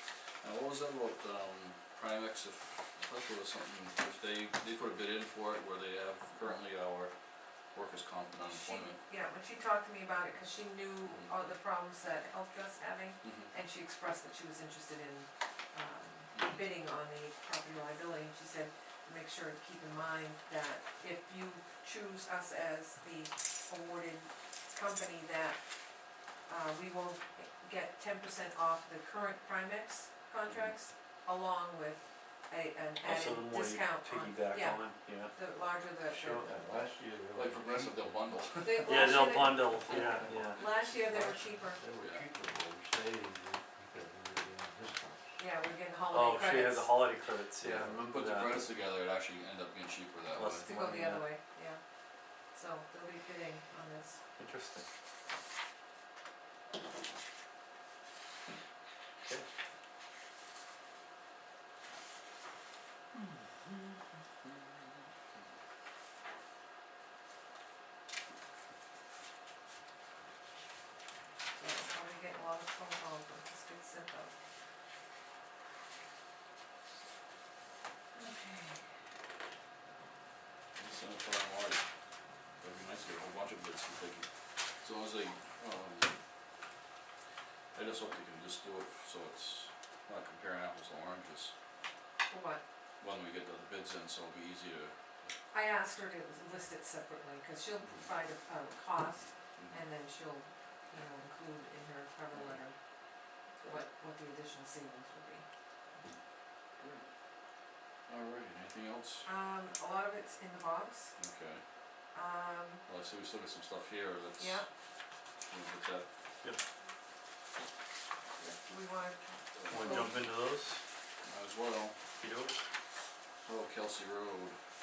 Now, what was that about, um, Primex, if, I thought there was something, if they, they put a bid in for it where they have currently our workers' comp and She, unemployment. yeah, when she talked to me about it, cause she knew all the problems that Health Trust's having, Mm-hmm. Mhm. and she expressed that she was interested in, um, bidding on the property liability, and she said, make sure to keep in mind that if you choose us as the awarded company, that, uh, we will get ten percent off the current Primex contracts, along with a, an Also, added the more you discount on, piggyback yeah, on it, yeah. the larger the, the Sure. last year. they Like were progressive, they'll bundle. They, last Yeah, year, they'll they- bundle, yeah, yeah. last year they were cheaper, cheap- They were Yeah. cheaper, but we stayed in it because we were doing discounts. yeah, we're getting Oh, holiday she had credits to the holiday credits, yeah, I remember Put the that. credits together, it actually end up being cheaper that way. Plus- go the other way, yeah. So they'll be bidding on this. Interesting. So I'm gonna get a lot of phone calls, but this gets sent out. Okay, Send it to our lawyer. That'd be nice to get a whole bunch of bids from taking, as long as they, um, I just hope they can just do it so it's not comparing apples to oranges for what? when we get the bids in, so it'll be easy to. I asked her to list it separately, cause she'll provide a, a cost, and then she'll, you know, include in her cover letter what, what the additional savings will be. Alright, anything else? Um, a lot of it's in the box, Okay, um, well, I see we still got some stuff here that's. Yeah. We'll get that, do we wanna Wanna Oh. jump into those? might as well, You do? oh, Kelsey Road,